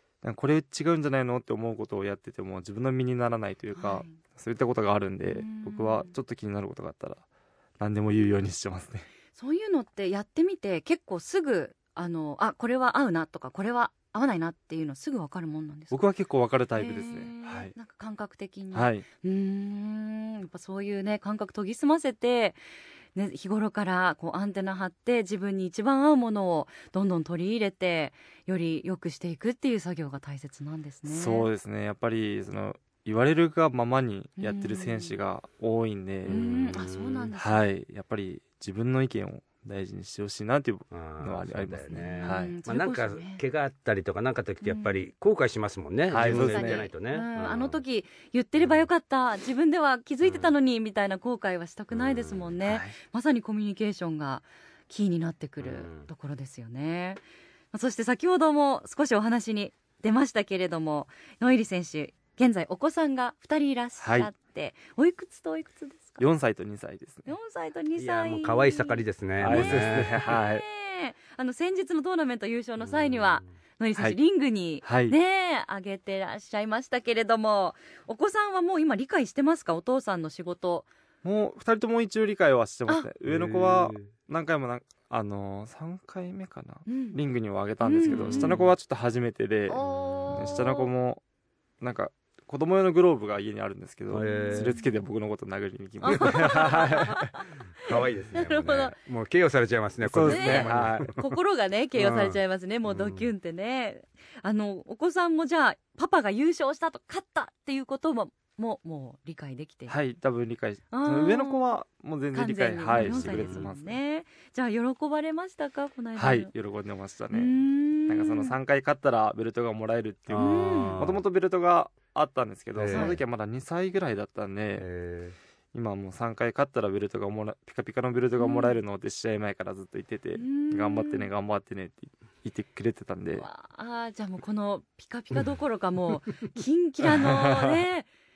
これ違うんじゃないのって思うことをやってても自分の身にならないというか、はい。そういったことがあるんでうん。僕はちょっと気になることがあったら何でも言うようにしてますね。そういうのってやってみて結構すぐあのあこれは合うなとかこれは合わないなっていうのすぐ分かるもんなんですか？僕は結構分かるタイプですね。はい。なんか感覚的に、はい、うーん。やっぱそういうね感覚研ぎ澄ませて、ね、日頃からこうアンテナ張って自分に一番合うものをどんどん取り入れてより良くしていくっていう作業が大切なんですね。そうですね。やっぱりその言われるがままにやってる選手が多いんで、うん。あそうなんですね。はい。やっぱり自分の意見を大事にしてほしいなっていうあのはありますね。はい。うんまあ、なんか怪我あったりとかなんか時ってやっぱり後悔しますもんね、はい自分でやそうですね。あの時言ってればよかった。自分では気づいてたのにみたいな後悔はしたくないですもんね、はい。まさにコミュニケーションがキーになってくるうん。ところですよね、まあそして先ほども少しお話に出ましたけれどもノイリ選手現在お子さんが2人いらっしゃって、おいくつとおいくつですか？4歳と2歳ですね。4歳と2いや歳もう可愛い盛りですね。はい。ね。はい。あの先日のトーナメント優勝の際には、ノイリ選手、はい。リングにはい。ねえ上げてらっしゃいましたけれどもお子さんはもう今理解してますか？お父さんの仕事。もう2人とも一応理解はしてますね。うん上の子は何回もなあの3回目かな？うん。リングには上げたんですけど、うん下の子はちょっと初めてで、下の子もなんか子供用のグローブが家にあるんですけど、それつけて僕のこと殴りに来ます。可愛いですねなるほど。もうね。もう KO されちゃいますねそうですね。心がね形容されちゃいますね、もうドキュンってね、あのお子さんもじゃあパパが優勝したと勝ったっていうこともももう理解できて。はい多分理解上の子はもう全然理解はい4してくれてますね。じゃあ喜ばれましたかこの間。のはい喜んでましたね。ん。なんかその3回勝ったらベルトがもらえるっていう。もともとベルトがあったんですけど、ええ。その時はまだ2歳ぐらいだったんで、え今もう3回勝ったらベルトがもらピカピカのベルトがもらえるのって試合前からずっと言ってて、うん。頑張ってね頑張ってねって言ってくれてたんで。わあじゃあもうこのピカピカどころかもう キンキラのね